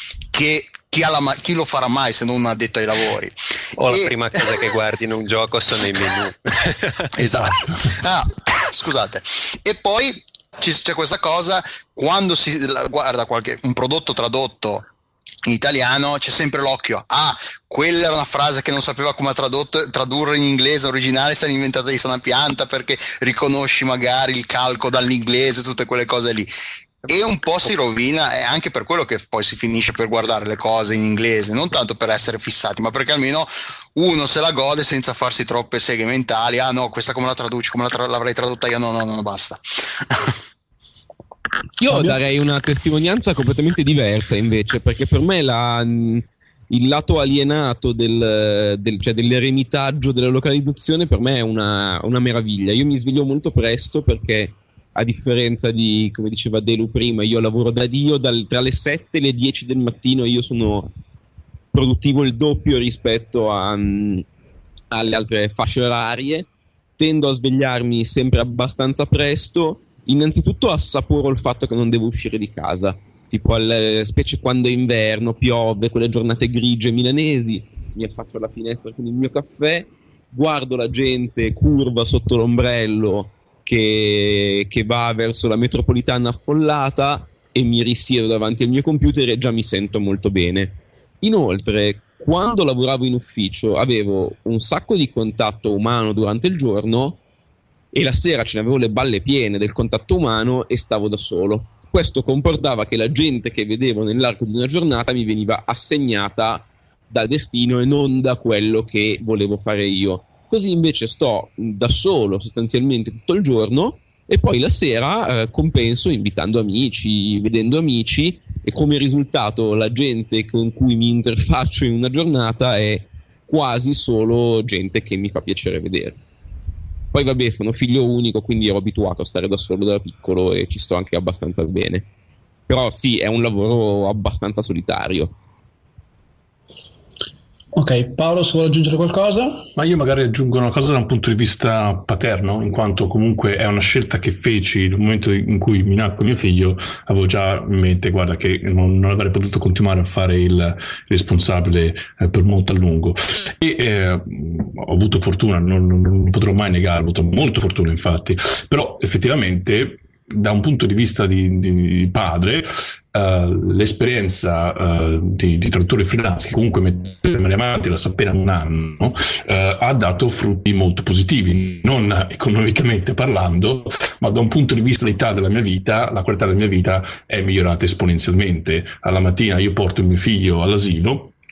che chi, la, chi, lo farà mai se non un addetto ai lavori? O e... la prima cosa che guardi in un gioco sono i menu. esatto. Ah, scusate. E poi c'è questa cosa quando si guarda qualche, un prodotto tradotto in italiano c'è sempre l'occhio. Ah, quella era una frase che non sapeva come tradotto, tradurre in inglese originale, si è inventata di sana pianta perché riconosci magari il calco dall'inglese, tutte quelle cose lì. E un po' si rovina, è anche per quello che poi si finisce per guardare le cose in inglese, non tanto per essere fissati, ma perché almeno uno se la gode senza farsi troppe seghe mentali. Ah no, questa come la traduci, come la tra- l'avrei tradotta io? No, no, no, basta. Io Fabio? darei una testimonianza completamente diversa invece, perché per me la, il lato alienato del, del, cioè dell'eremitaggio della localizzazione per me è una, una, meraviglia. Io mi sveglio molto presto perché, a differenza di, come diceva Delu prima, io lavoro da Dio, dal, tra le 7 e le 10 del mattino io sono produttivo il doppio rispetto a, alle altre fasce orarie. Tendo a svegliarmi sempre abbastanza presto innanzitutto assaporo il fatto che non devo uscire di casa, tipo al, specie quando è inverno, piove, quelle giornate grigie milanesi, mi affaccio alla finestra con il mio caffè, guardo la gente curva sotto l'ombrello che, che va verso la metropolitana affollata e mi risiedo davanti al mio computer e già mi sento molto bene. Inoltre, quando lavoravo in ufficio avevo un sacco di contatto umano durante il giorno e la sera ce ne avevo le balle piene del contatto umano e stavo da solo. Questo comportava che la gente che vedevo nell'arco di una giornata mi veniva assegnata dal destino e non da quello che volevo fare io. Così invece sto da solo sostanzialmente tutto il giorno e poi la sera eh, compenso invitando amici, vedendo amici e come risultato la gente con cui mi interfaccio in una giornata è quasi solo gente che mi fa piacere vedere. Poi vabbè, sono figlio unico, quindi ero abituato a stare da solo da piccolo e ci sto anche abbastanza bene. Però sì, è un lavoro abbastanza solitario. Ok, Paolo, se vuole aggiungere qualcosa? Ma io magari aggiungo una cosa da un punto di vista paterno, in quanto comunque è una scelta che feci nel momento in cui mi nacque mio figlio, avevo già in mente, guarda, che non, non avrei potuto continuare a fare il responsabile eh, per molto a lungo. E eh, ho avuto fortuna, non, non potrò mai negare, ho avuto molta fortuna infatti, però effettivamente da un punto di vista di, di padre, uh, l'esperienza uh, di, di traduttore freelance, che comunque mette avanti da appena un anno, uh, ha dato frutti molto positivi, non economicamente parlando, ma da un punto di vista dell'età della mia vita, la qualità della mia vita è migliorata esponenzialmente. Alla mattina io porto mio figlio all'asilo,